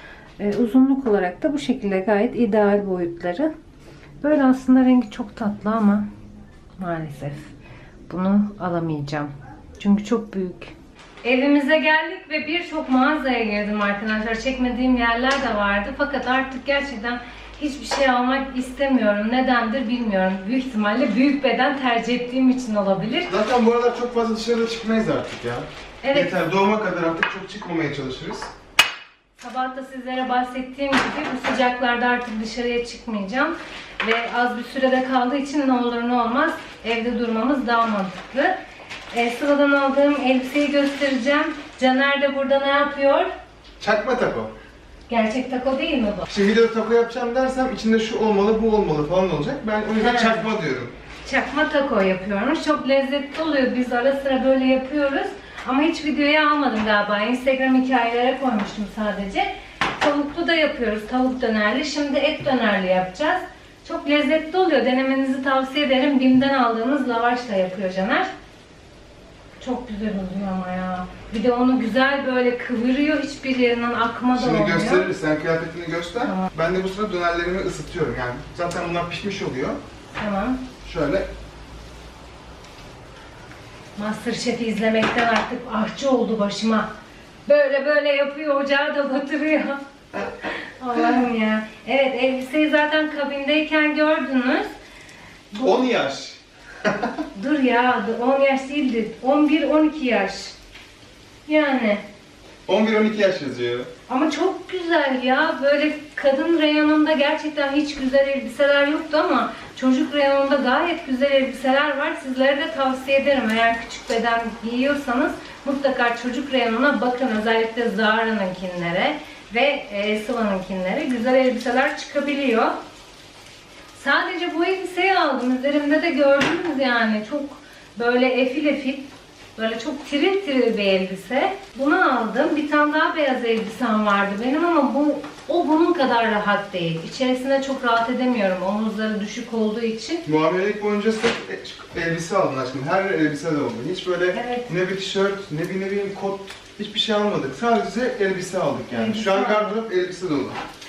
E, uzunluk olarak da bu şekilde gayet ideal boyutları. Böyle aslında rengi çok tatlı ama maalesef bunu alamayacağım. Çünkü çok büyük. Evimize geldik ve birçok mağazaya girdim arkadaşlar. Çekmediğim yerler de vardı. Fakat artık gerçekten hiçbir şey almak istemiyorum. Nedendir bilmiyorum. Büyük ihtimalle büyük beden tercih ettiğim için olabilir. Zaten bu aralar çok fazla dışarıda çıkmayız artık ya. Evet. Yeter doğuma kadar artık çok çıkmamaya çalışırız. Sabah da sizlere bahsettiğim gibi bu sıcaklarda artık dışarıya çıkmayacağım. Ve az bir sürede kaldığı için ne olur ne olmaz evde durmamız daha mantıklı. E, sıradan aldığım elbiseyi göstereceğim. Caner de burada ne yapıyor? Çakma tako. Gerçek tako değil mi bu? Şimdi videoda tako yapacağım dersem içinde şu olmalı bu olmalı falan olacak. Ben o yüzden çakma diyorum. Çakma taco yapıyormuş. Çok lezzetli oluyor. Biz ara sıra böyle yapıyoruz. Ama hiç videoya almadım galiba. Instagram hikayelere koymuştum sadece. Tavuklu da yapıyoruz. Tavuk dönerli. Şimdi et dönerli yapacağız. Çok lezzetli oluyor. Denemenizi tavsiye ederim. Bim'den aldığınız lavaşla yapıyor Caner. Çok güzel oluyor ama ya. Bir de onu güzel böyle kıvırıyor. Hiçbir yerinden akma da Şimdi olmuyor. gösteririz. Sen kıyafetini göster. Tamam. Ben de bu sırada dönerlerimi ısıtıyorum. Yani zaten bunlar pişmiş oluyor. Tamam. Şöyle Masterchef'i izlemekten artık ahçı oldu başıma. Böyle böyle yapıyor, ocağı da batırıyor. Allah'ım ya. Evet, elbiseyi zaten kabindeyken gördünüz. Bu- 10 yaş. Dur ya, 10 yaş değildi. 11-12 yaş. Yani. 11-12 yaş yazıyor. Ama çok güzel ya. Böyle kadın reyonunda gerçekten hiç güzel elbiseler yoktu ama çocuk reyonunda gayet güzel elbiseler var. Sizlere de tavsiye ederim. Eğer küçük beden giyiyorsanız mutlaka çocuk reyonuna bakın. Özellikle Zara'nınkinlere ve e, Sıva'nınkinlere güzel elbiseler çıkabiliyor. Sadece bu elbiseyi aldım. Üzerimde de gördünüz yani. Çok böyle efil efil. Böyle çok tiril tiril bir elbise. Bunu aldım. Bir tane daha beyaz elbisem vardı benim ama bu o bunun kadar rahat değil. İçerisinde çok rahat edemiyorum. Omuzları düşük olduğu için. Muamelik boyunca sırf e- elbise aldın aşkım. Her elbise de oldu. Hiç böyle Evet. ne bir tişört, ne bir ne bileyim kot, hiçbir şey almadık. Sadece elbise aldık yani. Elbise Şu an aldık. gardırop elbise dolu.